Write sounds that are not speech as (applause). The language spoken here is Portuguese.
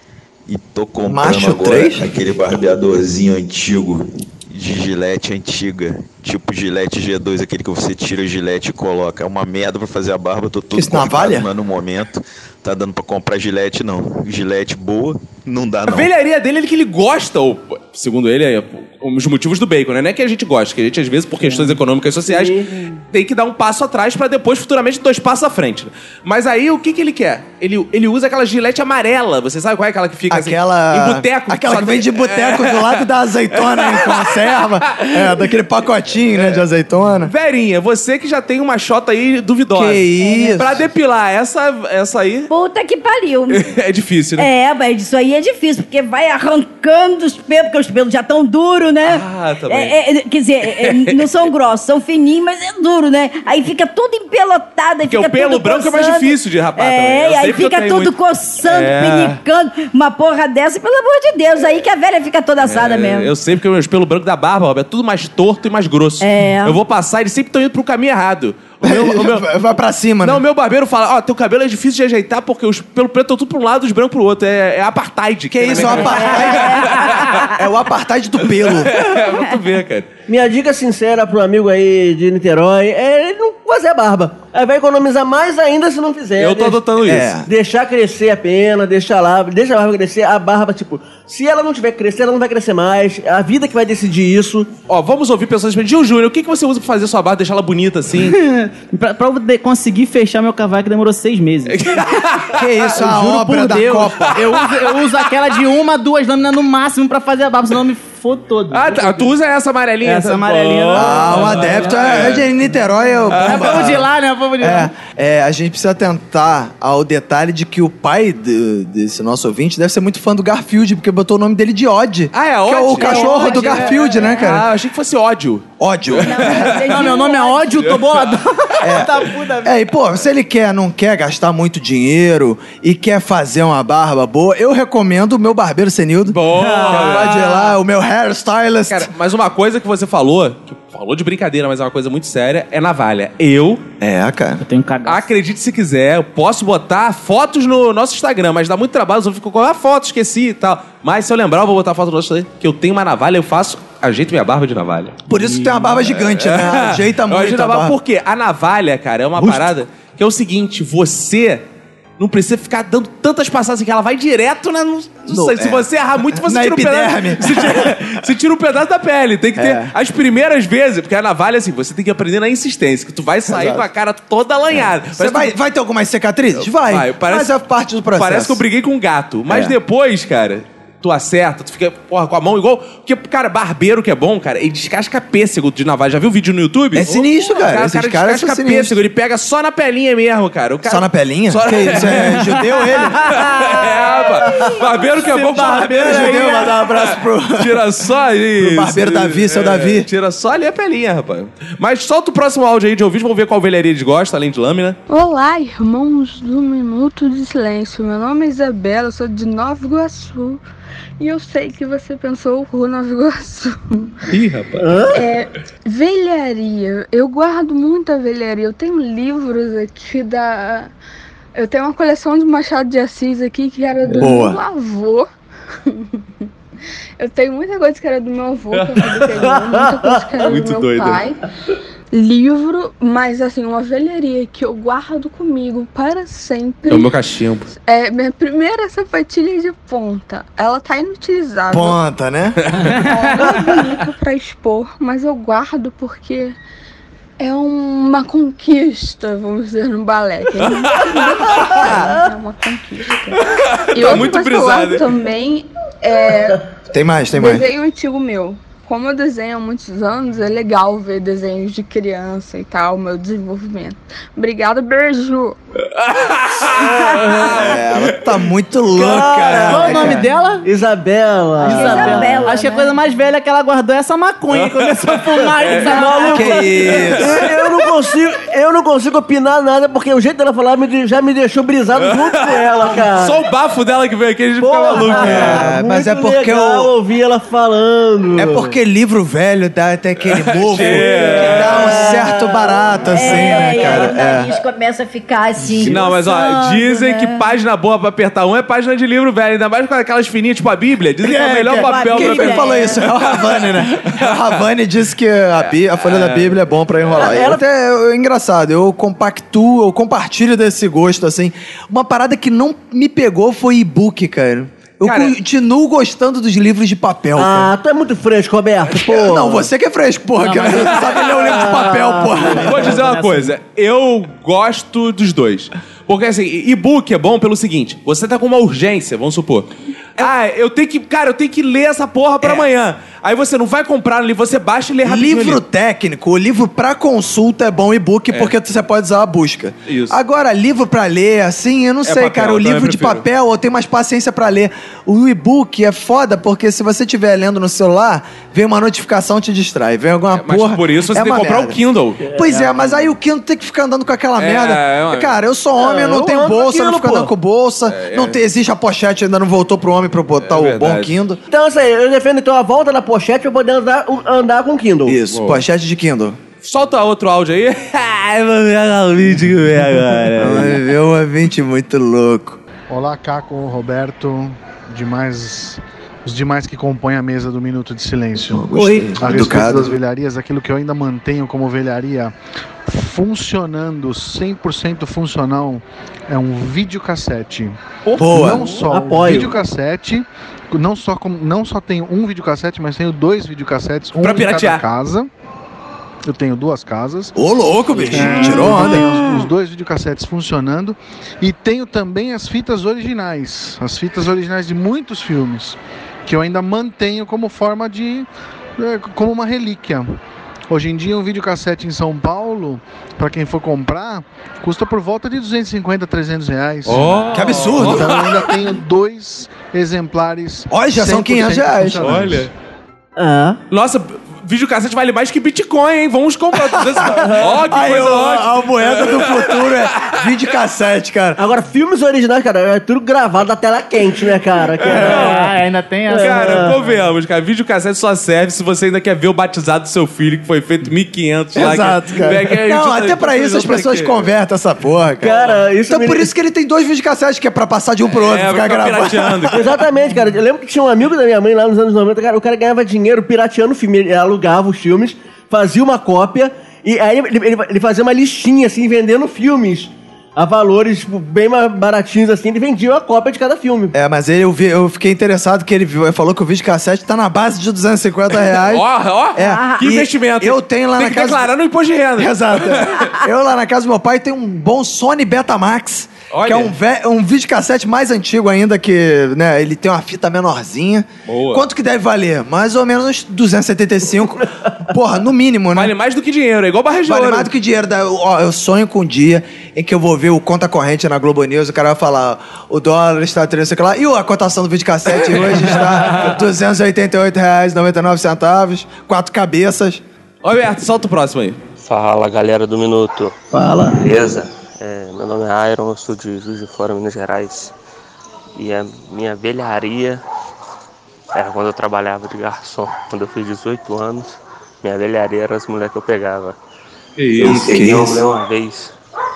e tô comprando Macho agora 3? aquele barbeadorzinho antigo de Gillette antiga, tipo Gillette G2, aquele que você tira o Gillette e coloca. É uma merda pra fazer a barba, tô todo Isso, é navalha? mas no momento tá dando pra comprar Gillette não. Gillette boa não dá A não. velharia dele é que ele gosta, ou, segundo ele, é um dos motivos do bacon, né? Não é que a gente gosta, que a gente, às vezes, por questões econômicas e sociais, tem que dar um passo atrás pra depois, futuramente, dois passos à frente. né? Mas aí, o que que ele quer? Ele, ele usa aquela gilete amarela, você sabe qual é aquela que fica assim, Aquela. em boteco? Aquela só que tem- vem de boteco do lado da azeitona em conserva. É, daquele pacotinho, né, de azeitona. Verinha, você que já tem uma xota aí duvidosa. Que isso? Pra (laughs) depilar, essa, essa aí Puta que (laughs) pariu. é difícil, né? É, mas isso aí é difícil, porque vai arrancando os pelos, porque os pelos já estão duros, né? Ah, tá bem. É, é, quer dizer, (laughs) é, é, não são grossos, são fininhos, mas é duro, né? Aí fica tudo empelotado. aí Porque fica o pelo tudo branco é mais coçando. difícil de rapar também. né? Eu É, e sei aí porque eu fica tenho tudo muito. coçando, É. pinicando, uma porra dessa, pelo amor de Deus, aí que a velha fica toda assada É, mesmo. Eu sei porque meus pelos brancos da barba, Roberto, é tudo mais torto e mais grosso. É. Eu vou passar, eles sempre estão indo pro caminho errado. O meu- o meu- (laughs) Vai pra cima, né? Não, o meu barbeiro fala, ó, teu cabelo é difícil de ajeitar porque os pelos pretos estão tudo pra um lado, os brancos pro outro. É, é apartheid. Que isso, é o apartheid. (laughs) é o apartheid do pelo. É, pra tu ver, cara. Minha dica sincera pro amigo aí de Niterói é ele não fazer a barba. Aí vai economizar mais ainda se não fizer. Eu tô Deixa- adotando É. isso. Deixar crescer a pena, deixar lá, deixa a barba crescer, a barba, tipo, se ela não tiver que crescer, ela não vai crescer mais, é a vida que vai decidir isso. Ó, vamos ouvir pessoas dizendo, Gil Júnior, o que, que você usa pra fazer sua barba, deixar ela bonita assim? (laughs) pra, pra eu de- conseguir fechar meu cavaco demorou (laughs) seis meses. Que isso, a obra da Copa. Eu uso, eu uso aquela de uma, duas lâminas no máximo pra fazer a barba, senão eu me fodo todo. ah, tá, tu usa essa amarelinha? Essa amarelinha. Pô, Ah, um adepto é, é de Niterói. É, o É povo de lá, né? É povo de É, lá. é, a gente precisa atentar ao detalhe de que o pai de- desse nosso ouvinte deve ser muito fã do Garfield, porque botou o nome dele de Odd. Ah, é Que é o Odd? cachorro É Odd, do Garfield, né, cara? Ah, achei que fosse ódio. Ódio. (laughs) Não, meu nome é ódio, tô bolado. Tá puta É, e pô, se ele quer, não quer gastar muito dinheiro e quer fazer uma barba boa, eu recomendo o meu barbeiro senildo. Boa! Que é o Odd lá, o meu hairstylist. Cara, mas uma coisa que você falou, que falou de brincadeira, mas é uma coisa muito séria, é navalha. Eu, É, cara. Eu tenho um cagado. acredite se quiser, eu posso botar fotos no nosso Instagram, mas dá muito trabalho, eu fico com a foto, esqueci e tal. Mas se eu lembrar, eu vou botar a foto no nosso Instagram, que eu tenho uma navalha, eu faço, ajeito minha É barba de navalha. É. Por isso que tem uma barba gigante, (laughs) né? Ajeita Eu ajeito muito a a barba. Por quê? A navalha, cara, é uma parada que é o seguinte, você Não precisa ficar dando tantas passadas que ela vai direto na. No- no- se- se é. você errar muito, você Na tira um (laughs) epiderme. pedaço. Você tira, você tira um pedaço da pele. Tem que ter. É. As primeiras vezes, porque a navalha, assim, você tem que aprender na insistência, que tu vai sair Exato. com a cara toda alanhada. É. Você vai, vai ter algumas cicatrizes? Vai. mas é parte do processo. Parece que eu briguei com um gato. Mas É. depois, cara, tu acerta, tu fica, porra, com a mão igual. Porque, cara, barbeiro que é bom, cara, ele descasca pêssego de navalha. Já viu o vídeo no YouTube? É sinistro, cara. O Esses cara, caras descasca são pêssego, sinistros. ele pega só na pelinha mesmo, cara. O cara Só na pelinha? Só na- Que isso? (laughs) É judeu ele? é, rapaz. Barbeiro que é bom. Barbeiro judeu, mandar um abraço pro. (laughs) Tira só aí. é, Pro barbeiro Davi, seu Davi. Tira só ali a pelinha, rapaz. Mas solta o próximo áudio aí de ouvidos, vamos ver qual velharia eles gostam, além de lâmina. Olá, irmãos do Minuto de Silêncio. Meu nome é Isabela, sou de Nova Iguaçu. E eu sei que você pensou o Nova Iguaçu. Ih, rapaz. É, velharia. Eu guardo muita velharia. Eu tenho livros aqui da. Eu tenho uma coleção de Machado de Assis aqui que era do Boa. meu avô. Eu tenho muita coisa que era do meu avô, que eu acabei pegando, muita coisa que era Muito do meu doida. pai. Livro, mas assim, uma velharia que eu guardo comigo para sempre. É o meu cachimbo. É minha primeira sapatilha de ponta. Ela tá inutilizável. Ponta, né? Ela não é bonita pra expor, mas eu guardo porque é uma conquista, vamos dizer, no balé. que a gente (laughs) não tem, É uma conquista. E Tá outra coisa muito que eu brisada. guardo também é Tem mais, tem mais. desenho antigo meu. Como eu desenho há muitos anos, é legal ver desenhos de criança e tal, meu desenvolvimento. Obrigada, (laughs) beijo! É, (laughs) ela tá muito louca. Qual é né, o nome cara? dela? Isabela. Isabela, Acho que a né? coisa mais velha que ela guardou é essa maconha. Começou (laughs) a fumar e desenvolve. É. Que isso? É, Eu não consigo, eu não consigo opinar nada, porque o jeito dela falar me de- já me deixou brisado junto com ela, (laughs) cara. Só o bafo dela que veio aqui, a gente fica maluco. É, mas é Muito porque legal o- ouvir ela falando. É porque livro velho dá até aquele mofo que dá um certo barato, assim, É, né, e aí o cara? É. nariz começa a ficar assim. Não, mas ó, roçando, dizem né? que página boa pra apertar um é página de livro velho, ainda mais com aquelas fininhas, tipo a Bíblia. Dizem que é, o melhor que- papel Quem pra que apertar. falou isso? É o Ravani, né? O Ravani disse que a, Bí- a folha da Bíblia é bom pra enrolar. E até eu- é engraçado, eu compactuo, eu compartilho desse gosto, assim. Uma parada que não me pegou foi e-book, cara. Eu Cara- continuo gostando dos livros de papel, cara. Ah, tu é muito fresco, Roberto. Pô. Não, você que é fresco, porra, que não sabe ler um livro de papel, porra. Vou dizer uma coisa, eu gosto dos dois. Porque assim, e-book é bom pelo seguinte: você tá com uma urgência, vamos supor. Ah, eu tenho que. Cara, eu tenho que ler essa porra É. pra amanhã. Aí você não vai comprar no livro, você baixa e lê rapidinho. Livro ali. técnico, o livro pra consulta é bom e-book porque você pode usar a busca. Isso. Agora, livro pra ler, assim, eu não É sei, papel, cara. O eu também livro de prefiro. papel eu tenho mais paciência pra ler. O e-book é foda porque se você estiver lendo no celular, vem uma notificação te distrai, vem alguma Mas porra. por isso você é tem que uma comprar o merda. Kindle. Pois é, mas aí o Kindle tem que ficar andando com aquela É, merda. é uma- É, Cara, eu sou homem, eu não eu tenho ando com bolsa, eu não Kindle, fico andando pô. com bolsa. Não tem- existe a pochete, ainda não voltou pro homem pra botar o bom verdade. Kindle. Então, isso aí, eu defendo então a volta da pochete pra poder andar, andar com o Kindle. Isso, pochete (laughs) de Kindle. Solta outro áudio aí. (laughs) Ai, vou pegar o vídeo que É vem agora. Vai ver um ouvinte muito louco. Olá, Caco, Roberto, demais, os demais que compõem a mesa do Minuto de Silêncio. Oi, A respeito das educado. velharias, aquilo que eu ainda mantenho como velharia funcionando, 100% funcional, é um videocassete. Não Boa. só Apoio. um videocassete, não só, com- não só tenho um videocassete, mas tenho dois videocassetes, um Pra em cada piratear. casa. Eu tenho duas casas. Ô, louco, bicho. É, Tirou eu onda. tenho os, os dois videocassetes funcionando e tenho também as fitas originais, as fitas originais de muitos filmes que eu ainda mantenho como forma de é, como uma relíquia. Hoje em dia um videocassete em São Paulo, para quem for comprar, custa por volta de 250, 300 reais. Que absurdo. Então eu ainda tenho dois exemplares. Olha, já são 100% 500 reais. funcionais. Ah. Nossa, videocassete vale mais que Bitcoin, hein? Vamos comprar. Ó, que Aí, coisa ó, ótima. a moeda do futuro é videocassete, cara. Agora, filmes originais, cara, é tudo gravado na tela quente, né, cara? Que (laughs) é- Ah, ainda tem essa. Cara, convenhamos, cara. Videocassete só serve se você ainda quer ver o batizado do seu filho, que foi feito 1500 lá. Exato, que- cara. É que a gente Não, tá- até pra isso as pra pessoas quê? convertem essa porra, cara. Cara, isso Então me- por isso que ele tem dois videocassetes, que é pra passar de um pro outro, É, ficar ficar gravando. pirateando. (laughs) Exatamente, cara. Eu lembro que tinha um amigo da minha mãe lá nos anos 90, cara, o cara ganhava dinheiro pirateando filme, ele alugava os filmes, fazia uma cópia, e aí ele, ele- ele fazia uma listinha, assim, vendendo filmes. a valores tipo, bem mais baratinhos assim, ele vendia uma cópia de cada filme. É, mas ele, eu, vi- eu fiquei interessado que ele viu- ele falou que o vídeo cassete tá na base de 250 reais. É, Ó, ó, que e investimento. Eu tenho lá Tem na que casa. declarar no imposto de renda. (laughs) Exato. eu lá na casa do meu pai tenho um bom Sony Betamax. Olha. Que é um, ve... um vídeo cassete mais antigo ainda, que né, ele tem uma fita menorzinha. Boa. Quanto que deve valer? Mais ou menos uns 275. Porra, no mínimo, né? Vale mais do que dinheiro, é igual barra de Vale ouro. mais do que dinheiro. Da, ó, eu sonho com um dia em que eu vou ver o conta corrente na Globo News, o cara vai falar, o dólar está 3, sei lá, e a cotação do videocassete hoje (laughs) está R$ 288,99, quatro cabeças. (laughs) Ó, Alberto, solta o próximo aí. Fala galera do Minuto. Fala. Beleza? É, meu nome é Iron, eu sou de Juiz de Fora, Minas Gerais. E a minha velharia era quando eu trabalhava de garçom. Quando eu fiz 18 anos, minha velharia era as mulheres que eu pegava. Que isso, eu peguei que uma isso. mulher uma vez.